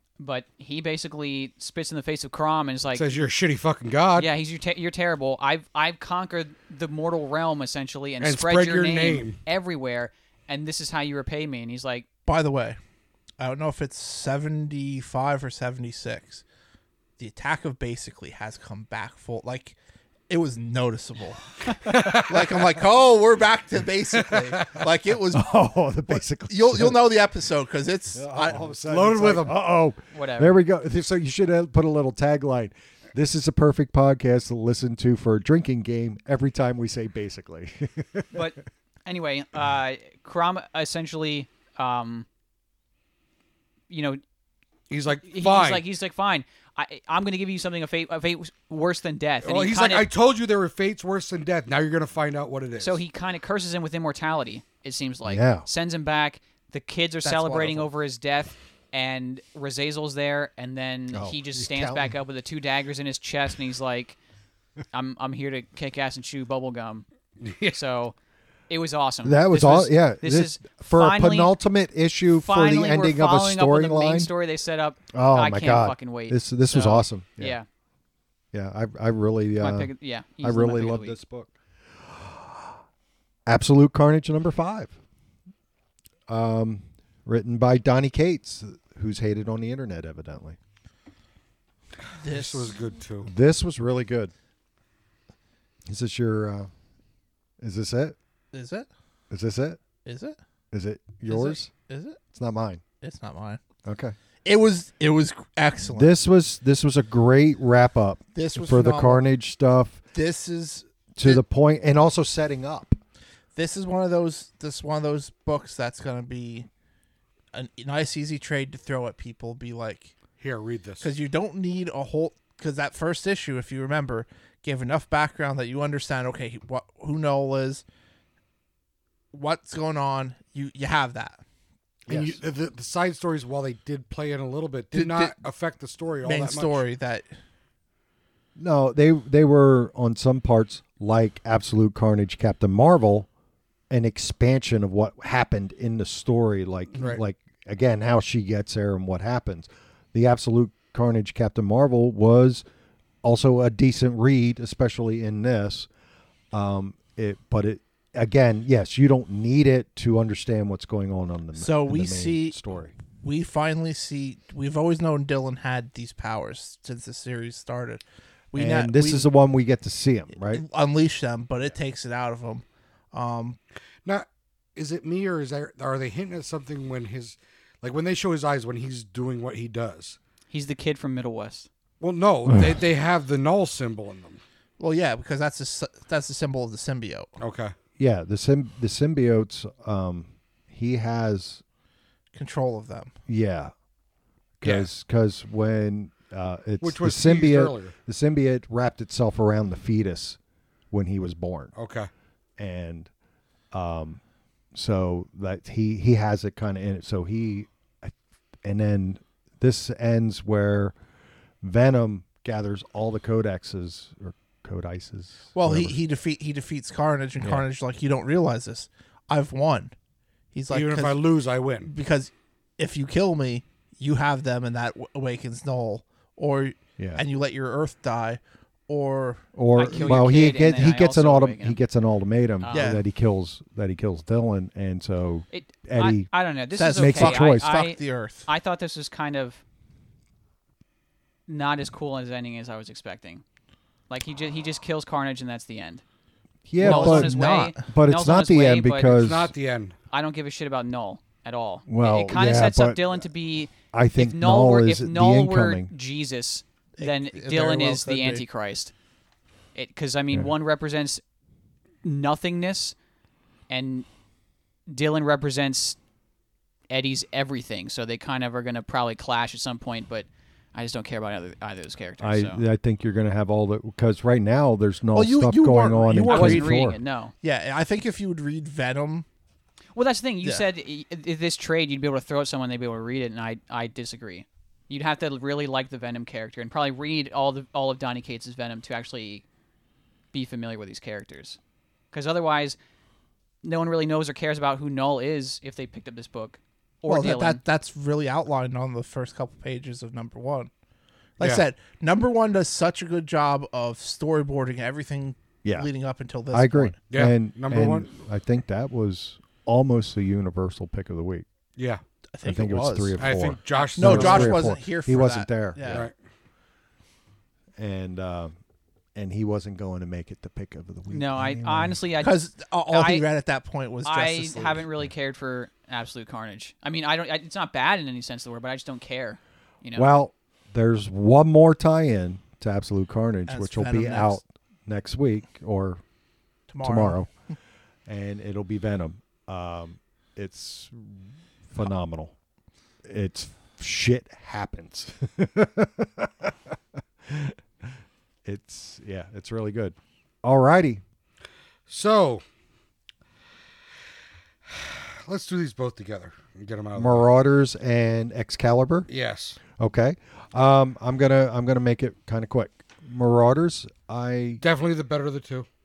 but he basically spits in the face of Crom and is like, Says you're a shitty fucking god. "Yeah, he's you're, te- you're terrible. I've I've conquered the mortal realm essentially, and, And spread, spread your, your name, name." everywhere. And this is how you repay me." And he's like, By the way, I don't know if it's 75 or 76. The attack of basically has come back full. Like, it was noticeable. like, I'm like, oh, we're back to basically. Like, it was. oh, the basically You'll you'll know the episode because it's. I, Uh, all of a sudden Loaded with like, them. Uh oh. Whatever. There we go. So you should have put a little tagline. This is a perfect podcast to listen to for a drinking game every time we say basically. but anyway, uh, Crom essentially, um, you know, He's like, he- he's fine. like he's like fine. I, I'm going to give you something a fate, a fate worse than death. And well, he he's like, kinda- I told you there were fates worse than death. Now you're gonna find out what it is. So he kind of curses him with immortality. It seems like Yeah. sends him back. The kids are celebrating wonderful. over his death, and Razazel's there, and then Oh, he just stands back up with the two daggers in his chest, and he's like, "I'm I'm here to kick ass and chew bubble gum." So it was awesome. That was This all. Yeah, This, is for finally, a penultimate issue for finally the we're ending of a following up with the main storyline. story they set up. Oh I my can't god! fucking wait. This this was So, awesome. Yeah. yeah. I I really My uh, pick of- yeah, I easily my really pick of the love week. this book. Absolute Carnage number five, um, written by Donnie Cates, who's hated on the internet evidently. this was good too. This was really good. Is this your? Uh, is this it? Is it? Is this it? Is it? Is it yours? Is it? It's not mine. It's not mine. Okay. It was. It was excellent. This, This was this was a great wrap up was for the phenomenal. Carnage stuff This is. to the point, and also setting up. This is one of those. This is one of those books that's gonna be a nice, easy trade to throw at people. Be like, Here, read this. because you don't need a whole. Because that first issue, if you remember, gave enough background that you understand. Okay, what who Noel is, what's going on. You you have that. And Yes. you, the, the side stories, while they did play in a little bit, did, Did- not affect the story all main that much. story that No, they they were on some parts like Absolute Carnage, Captain Marvel, an expansion of what happened in the story, like Right. like again how she gets there and what happens. The Absolute Carnage, Captain Marvel was also a decent read, especially in this. Um, it but it again, yes, you don't need it to understand what's going on on the So in the we main see- story. we finally see we've always known Dylan had these powers since the series started. We and now- this we is the one we get to see him, right? unleash them, but it takes it out of them. Um, Not is it me or is there are they hinting at something when his like when they show his eyes when he's doing what he does? He's the kid from Middle West. Well, no, they, they have the null symbol in them. well, yeah, because that's a s- that's the symbol of the symbiote. Okay, Yeah, the sym- the symbiotes. Um, he has Control of them. yeah, because when uh, it's which the was seized symbiote, earlier. the symbiote wrapped itself around the fetus when he was born, Okay, and um, so that he he has it kind of in it. So he, and then this ends where Venom gathers all the codexes or codices. Well, he, whatever. he defeat he defeats Carnage, and Carnage like you don't realize this. I've won. He's like even if 'cause- I lose, I win. because if you kill me, you have them, and that w- awakens Null, or Yeah. and you let your Earth die, or or I kill your well he kid and get then he I gets an also autumn awaken he him. gets an ultimatum Yeah. that he kills that he kills Dylan and so It, Eddie I, I don't know. This says is Makes a okay. choice. I, I, fuck the Earth. I thought this was kind of not as cool as ending as I was expecting. Like he just he just kills Carnage and that's the end. yeah Null's on but his way. but it's Null's on not his the way, end but because It's not the end. I don't give a shit about Null at all. It- Well, it, kind of yeah, sets up but Dylan to be I think if Null were is if the Null were incoming Jesus, then it very Dylan well is could the be. Antichrist. It because I mean one represents nothingness, and Dylan represents Eddie's everything. So they kind of are going to probably clash at some point, but. I just don't care about either, either of those characters. I so. I think you're gonna have all the because right now there's Null Well, you- stuff you going weren't- on you in weren't I wasn't Phase reading four. it. No. Yeah, I think if you would read Venom, Well, that's the thing. You Yeah. said i- i- this trade, you'd be able to throw it at someone, they'd be able to read it, and I, I disagree. You'd have to really like the Venom character and probably read all the all of Donny Cates' Venom to actually be familiar with these characters, because otherwise, no one really knows or cares about who Null is if they picked up this book or well, Dylan. that, that that's really outlined on the first couple pages of number one. Like I Yeah. said, number one does such a good job of storyboarding everything Yeah. leading up until this. I agree point. Yeah, and number and one. I think that was almost a universal pick of the week Yeah, I I think, think it was, three or four I think Josh. No, said it was Josh three or wasn't four. here He for wasn't that. there. Yeah. Right. and uh, and he wasn't going to make it the pick of the week no, I anyway. honestly, I Because all all he I- read at that point was I Justice League. haven't really cared for Absolute Carnage. I mean, I don't. I, it's not bad in any sense of the word, but I just don't care. You know. Well, there's one more tie-in to Absolute Carnage, That's which will Venom be next. out next week or tomorrow. tomorrow, and it'll be Venom. Um, it's phenomenal. It's shit happens. it's yeah, it's really good. Alrighty, So let's do these both together and get them out. Of the way. Marauders and Excalibur. yes. Okay, um, I'm gonna I'm gonna make it kind of quick. Marauders, I Definitely the better of the two.